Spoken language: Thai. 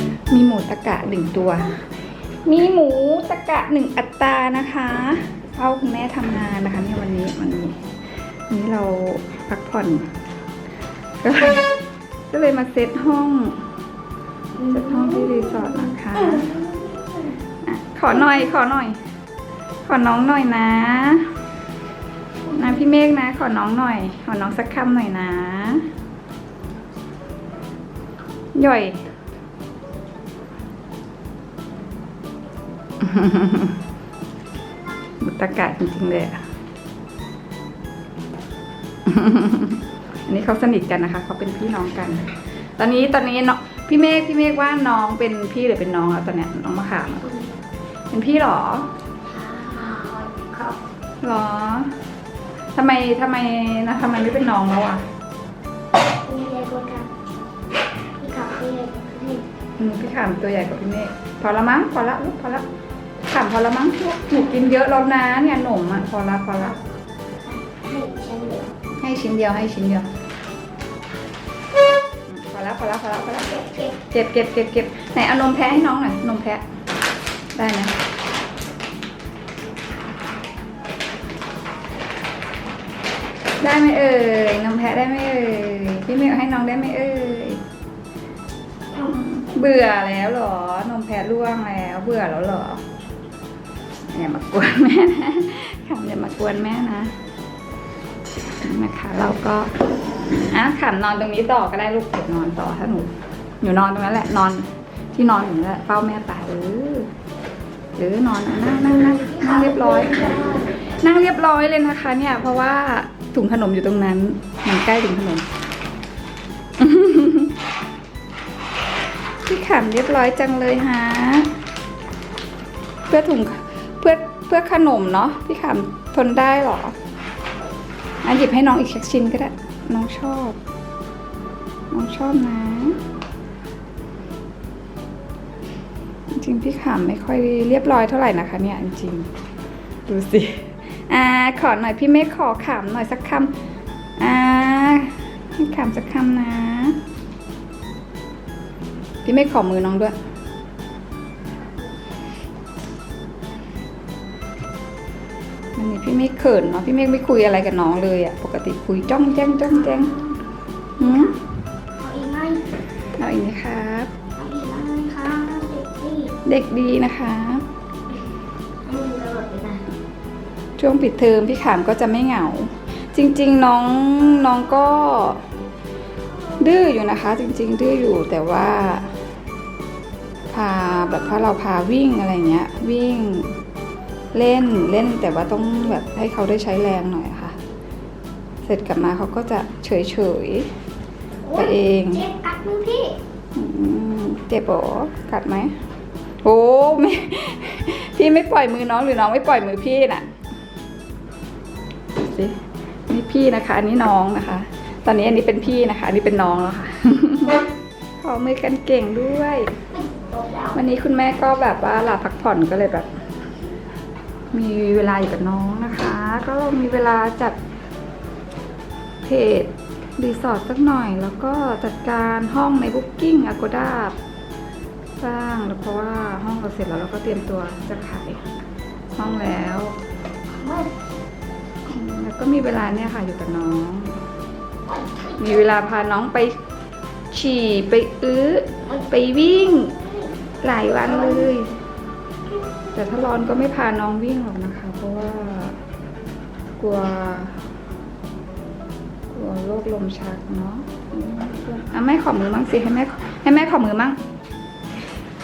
กะหนึ่งตัว มีหมูตะกะหนึ่งอัตรานะคะเอาคุณแม่ทำงานนะคะเนี่ยวันนี้วันนี้วันนี้เราพักผ่อนก็เลยมาเซตห้องเซตห้องที่รีสอร์ทนะคะอะขอหน่อยขอหน่อย ขอน้องหน่อยนะนะพี่เมฆนะ ขอน้องหน่อย ขอน้องสักคำหน่อยนะหย่อย บุตรกะจริงๆเลยอะอันนี้เขาสนิทกันนะคะเขาเป็นพี่น้องกัน ตอนนี้ตอนนี้น้องพี่เมฆพี่เมฆว่าน้องเป็นพี่หรือเป็นน้องอะตอนเนี้ยน้องมะขามอะเป็นพี่เหรอครับเหรอทำไมทำไมนะทำไมไม่เป็นน้องแล้วอะพี่ใหญ่กว่ากันพี่ขับพี่ใหญ่กว่าพี่อืมพี่ขามตัวใหญ่กว่าพี่เมฆพอละมั้งพอละลูกพอละ ขามพอละมั้งลูกหนูกินเยอะแล้วนะเนี่ยหนมอะพอละพอละให้ฉันเหลือให้ชิ้นเดียวให้ชิ้นเดียวอืมพอละพอละพอละพอละเก็บเก็บเก็บเก็บเก็บไหนเอานมแพะให้น้องหน่อยนมแพะได้ไหมได้ไหมเอ่ยนมแพะได้ไหมเอ่ยพี่เมย์เอาให้น้องได้ไหมเอ่ยเบื่อแล้วเหรอนมแพะร่วงแล้ว เบื่อแล้วเหรอ อย่ามากวนแม่นะคำอย่ามากวนแม่นะนะคะ เราก็อะขำนอนตรงนี้ต่อก็ได้ลูกเดี๋ยวนอนต่อถ้าหนูหนูนอนตรงนั้นแหละนอนที่นอนอยู่นั่นแหละเฝ้าแม่ตายเออหรือนอนนั่งนั่งนั่งนั่งเรียบร้อย นั่งเรียบร้อยเลยนะคะ เนี่ย เพราะว่าถุงขนมอยู่ตรงนั้นมันใกล้ถุงขนมพี่ขำเรียบร้อยจังเลยฮะ เพื่อถุง พื่อเพื่อขนมเนาะพี่ขำทนได้เหรออะหยิบให้น้องอีกสักชิ้นก็ได้ น้องชอบ น้องชอบนะ จริงๆพี่ขำไม่ค่อยเรียบร้อยเท่าไหร่นะคะเนี่ยจริงๆดูสิอ่าขอหน่อยพี่เมฆขอขำหน่อยสักคำอ่าให้ขำสักคำนะ พี่เมฆขอมือน้องด้วย วันนี้พี่เมฆเขินเนาะพี่เมฆไม่คุยอะไรกับน้องเลยอะปกติคุยจ้องแจ้งจ้องแจ้งหืมเอาอีกไหมเอาอีกไหมครับ เอาอีกไหมครับเด็กพี่เด็กดีนะคะให้มันตลอดเวลาช่วงปิดเทอมพี่ขามก็จะไม่เหงา จริง ๆ น้องน้องก็ ดื้ออยู่นะคะ จริง ๆ ดื้ออยู่แต่ว่า พาแบบถ้าเราพาวิ่งอะไรเงี้ย วิ่ง เล่นเล่นแต่ว่าต้องแบบให้เขาได้ใช้แรงหน่อยค่ะ เสร็จกลับมาเขาก็จะเฉยๆไปเองเจ็บกัดมือพี่อืมเจ็บปอกัดไหมโอ้ไม่พี่ไม่ปล่อยมือน้องหรือน้องไม่ปล่อยมือพี่น่ะดูสินี่พี่นะคะ อันนี้น้องนะคะ ตอนนี้อันนี้เป็นพี่นะคะ อันนี้เป็นน้องแล้วค่ะขอมือกันเก่งด้วยตกแล้ววันนี้คุณแม่ก็แบบว่าลาพักผ่อนก็เลยแบบ มีเวลาอยู่กับน้องนะคะ ก็มีเวลาจัดเพจรีสอร์ทสักหน่อย แล้วก็จัดการห้องใน Booking Agoda บ้างแล้วเพราะว่าห้องเราเสร็จแล้วเราก็เตรียมตัวจะขายห้องแล้ว แล้วก็มีเวลาเนี่ยค่ะอยู่กับน้อง มีเวลาพาน้องไปฉี่ไปอื้อไปวิ่งหลายวันเลย แต่ถ้าร้อนก็ไม่พาน้องวิ่งหรอกนะคะ เพราะว่ากลัว กลัวโรคลมชักเนาะอะแม่ขอมือมั่งสิให้แม่ให้แม่ขอมือมั่ง